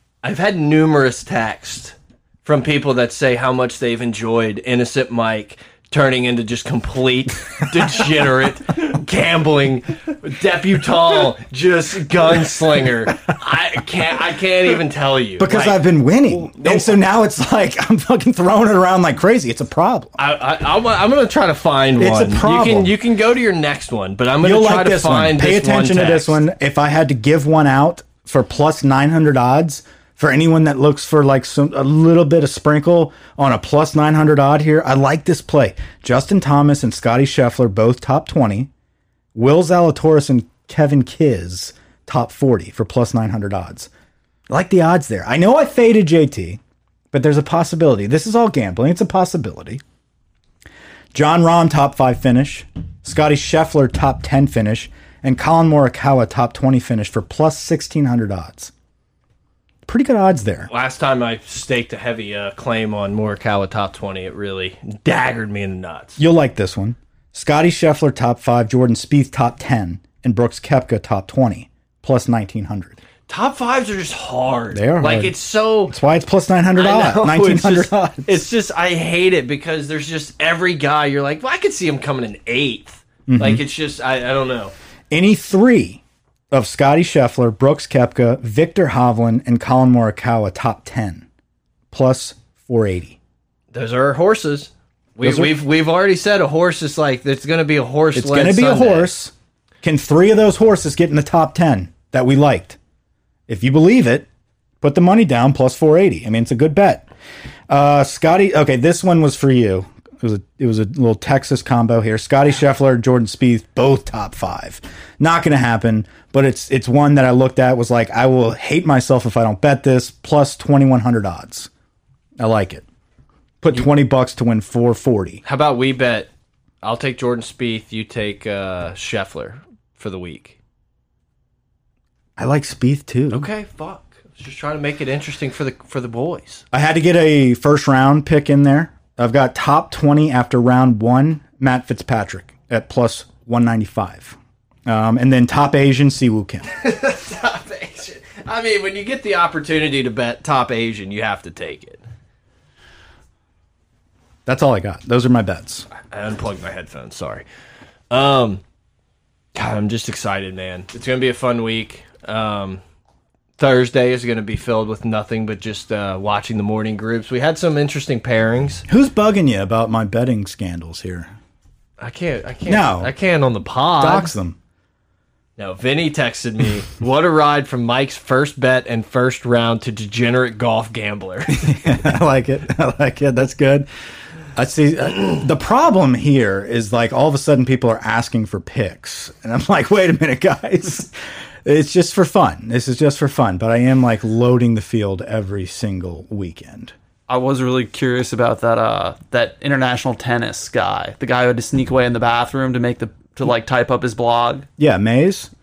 I've had numerous texts from people that say how much they've enjoyed Innocent Mike turning into just complete degenerate gambling debutante just gunslinger i can't i can't even tell you Because Like, I've been winning. and so now it's like I'm fucking throwing it around like crazy. It's a problem. I, I, I'm, I'm going to try to find It's a one. You problem. can you can go to your next one, but I'm going You'll to try like to this find one. Pay this attention to this text. one. If I had to give one out for plus 900 odds for anyone that looks for like some a little bit of sprinkle on a plus 900 odd here, I like this play. Justin Thomas and Scotty Scheffler both top 20. Will Zalatoris and Kevin Kiz top 40 for plus 900 odds. I like the odds there. I know I faded JT, but there's a possibility. This is all gambling. It's a possibility. John Rahm top five finish, Scotty Scheffler top ten finish, and Colin Morikawa top twenty finish for plus sixteen hundred odds. Pretty good odds there. Last time I staked a heavy uh, claim on Morikawa top 20, it really daggered me in the nuts. You'll like this one. Scotty Scheffler top five, Jordan Spieth top ten, and Brooks Kepka top twenty, plus nineteen hundred. Top fives are just hard. They are like hard. it's so. That's why it's plus nine hundred I odds, know, nineteen hundred it's, just, odds. it's just I hate it because there's just every guy you're like, well, I could see him coming in 8th Mm-hmm. Like it's just I, I don't know. Any three of Scotty Scheffler, Brooks Kepka, Victor Hovland, and Colin Morikawa top ten, plus four eighty. Those are horses. We, Those are- we've we've already said a horse is like there's going to be a horse. It's going to be a horse. Can three of those horses get in the top 10 that we liked? If you believe it, put the money down plus 480. I mean, it's a good bet. Uh, Scotty, okay, this one was for you. It was a, it was a little Texas combo here. Scotty Scheffler, Jordan Spieth, both top five. Not going to happen, but it's it's one that I looked at was like I will hate myself if I don't bet this plus 2100 odds. I like it. Put 20 bucks to win 440. How about we bet? I'll take Jordan Spieth. You take uh, Scheffler for the week. I like Spieth too. Okay, fuck. I was just trying to make it interesting for the for the boys. I had to get a first round pick in there. I've got top 20 after round one, Matt Fitzpatrick at plus 195. Um, and then top Asian, Siwoo Kim. Top Asian. I mean, when you get the opportunity to bet top Asian, you have to take it. That's all I got. Those are my bets. I unplugged my headphones. Sorry. Um, God, I'm just excited, man. It's gonna be a fun week. Um, Thursday is gonna be filled with nothing but just uh, watching the morning groups. We had some interesting pairings. Who's bugging you about my betting scandals here? I can't. I can't. No. I can't on the pod. Dox them. No, Vinny texted me, what a ride from Mike's first bet and first round to degenerate golf gambler. I like it. I like it. That's good. I see. uh, the problem here is like all of a sudden people are asking for picks, and I'm like, wait a minute, guys. It's just for fun. This is just for fun. But I am like loading the field every single weekend. I was really curious about that uh that international tennis guy, the guy who had to sneak away in the bathroom to make the to like type up his blog. Yeah, Maze.